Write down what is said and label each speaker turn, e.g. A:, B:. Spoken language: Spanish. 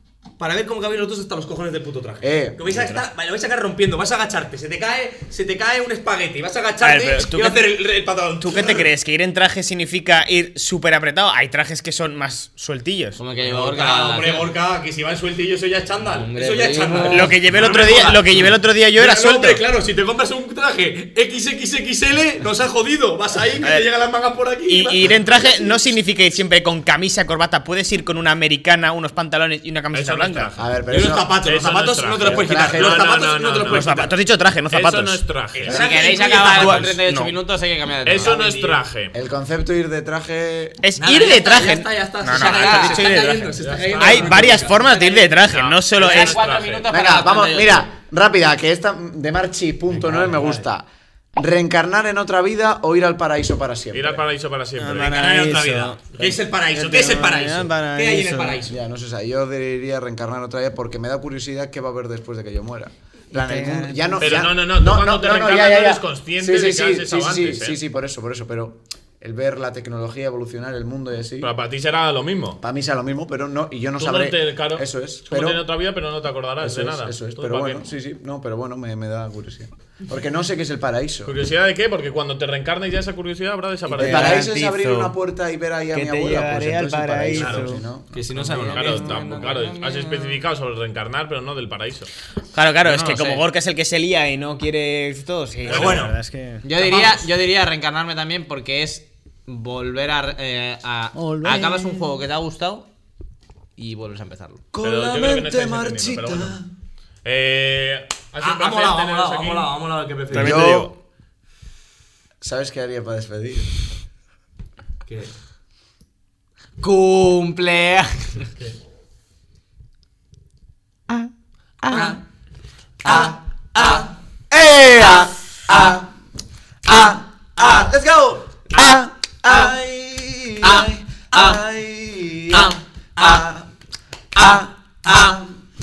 A: para ver cómo cabéis los dos hasta los cojones del puto traje.
B: Eh,
A: Lo vais a estar- vale, lo vais a sacar rompiendo, vas a agacharte, se te cae, se te cae un espagueti, vas a
C: A
A: agacharte
C: ver, pero tú
A: y vas a
C: qué-
A: hacer el, el patadón.
C: ¿Tú qué te crees? ¿Que ir en traje significa ir súper apretado? Hay trajes que son más sueltillos.
D: Como que lleva
A: Gorka,
D: Gorka.
A: hombre, Gorka, que si va en sueltillo eso ya es chándal.
D: Hombre,
A: eso ya es
D: primo.
A: chándal.
C: Lo que llevé el otro día, lo que llevé el otro día yo era
A: Mira, no,
C: suelto.
A: hombre, claro, si te compras un traje XXXL, nos ha jodido. Vas ahí, que
C: A ver.
A: te llegan las mangas por aquí.
C: Y,
A: vas-
C: y ir en traje no significa ir siempre con camisa, corbata. Puedes ir con una americana, unos pantalones y una camiseta
E: Eso no es
C: blanca.
E: traje.
B: A ver, pero
A: Y
B: eso.
A: los zapatos, los
E: eso no es
A: zapatos no te los
E: traje.
A: puedes quitar.
B: Traje,
A: Los
B: no,
A: zapatos
E: no,
A: no
E: no,
A: te los
E: no.
C: Los
A: puedes
C: zapatos. Tú has
A: quitar.
C: dicho traje, no zapatos.
E: Eso no es traje.
D: Si queréis acabar con 38 minutos, hay que cambiar de tema.
E: Eso no es traje.
B: El concepto de ir de traje.
C: Es
A: Nada,
C: ir
A: ya
C: de
A: está,
C: traje.
A: Ya está, ya está.
C: No,
A: se
C: no,
A: está
C: has
A: cayendo,
C: dicho
A: se
C: ir de
A: está
C: traje.
A: cayendo, se está cayendo.
C: Hay varias formas de ir de traje,
E: No,
C: no solo
E: eso no
C: es.
E: es traje.
D: 4 minutos
B: Venga,
D: para
B: vamos,
D: hablar de ello.
B: mira, rápida, que esta de Marchi.9 me gusta. Reencarnar en otra vida o ir al paraíso para siempre.
E: Ir al paraíso para siempre.
A: Ganar en otra vida. ¿Qué es el paraíso? ¿Qué es el paraíso? ¿Qué hay en el paraíso?
B: Ya, no sé, o sea, yo diría reencarnar otra vez porque me da curiosidad qué va a haber después de que yo muera. En plan, el mundo- ya no,
E: Pero
B: ya-
E: no, no, no, tú cuando te reencarnas no eres consciente de que
B: sí,
E: has
B: sí,
E: estado
B: sí,
E: antes,
B: sí,
E: ¿eh?
B: sí, por eso, por eso, pero el ver la tecnología evolucionar, el mundo y así,
E: Pero para ti será lo mismo.
B: para mí sea lo mismo, pero no, y yo no
E: Tú
B: sabré,
E: te- claro,
B: eso es,
E: tú
B: pero,
E: tienes otra vida, pero no te acordarás
B: eso
E: de
B: es,
E: nada.
B: eso es,
E: Todo
B: pero
E: para
B: bueno,
E: qué.
B: sí, sí, no, pero bueno, me, me da curiosidad, porque no sé qué es el paraíso.
E: ¿Curiosidad de qué? Porque cuando te reencarnes ya esa curiosidad habrá
B: El
E: desaparecido.
B: paraíso es
C: Garantizo
B: abrir una puerta y ver ahí a
C: que
B: mi
C: te
B: abuela, pues
C: llevaré al
B: entonces el paraíso,
C: paraíso.
B: si no.
A: Que si no sabemos
E: Claro, tam- claro, has especificado sobre el reencarnar, pero no del paraíso.
C: Claro, claro,
D: Yo
C: es
D: no
C: que
D: lo
C: como
D: sé.
C: Gorka es el que se lía y no quiere todo, sí.
A: Pero bueno.
C: la verdad es que-
D: Yo diría, yo diría reencarnarme también porque es volver a, eh, a-
C: Volver.
D: Acabas un juego que te ha gustado y vuelves a empezarlo.
E: Pero yo creo que no estáis entendiendo, pero bueno. Eh, ha sido un
A: Ha Ah, ha
E: placer
A: molado, ha
E: teneros
A: molado, ha
E: aquí.
A: molado, ha molado el que
C: También
A: prefieres.
C: te digo.
B: Yo. ¿Sabes qué haría para despedir?
A: ¿Qué?
D: Cumpleaños.
A: Ah, ah, ah.
B: ¡Eh! ¡Ah! ¡Ah! ¡Ah! ¡Ah! ¡Let's go! ¡Ah! ¡Ah! ¡Ay!
A: Ah, ah,
B: ¡Ay!
A: ah, ah, ah, ah.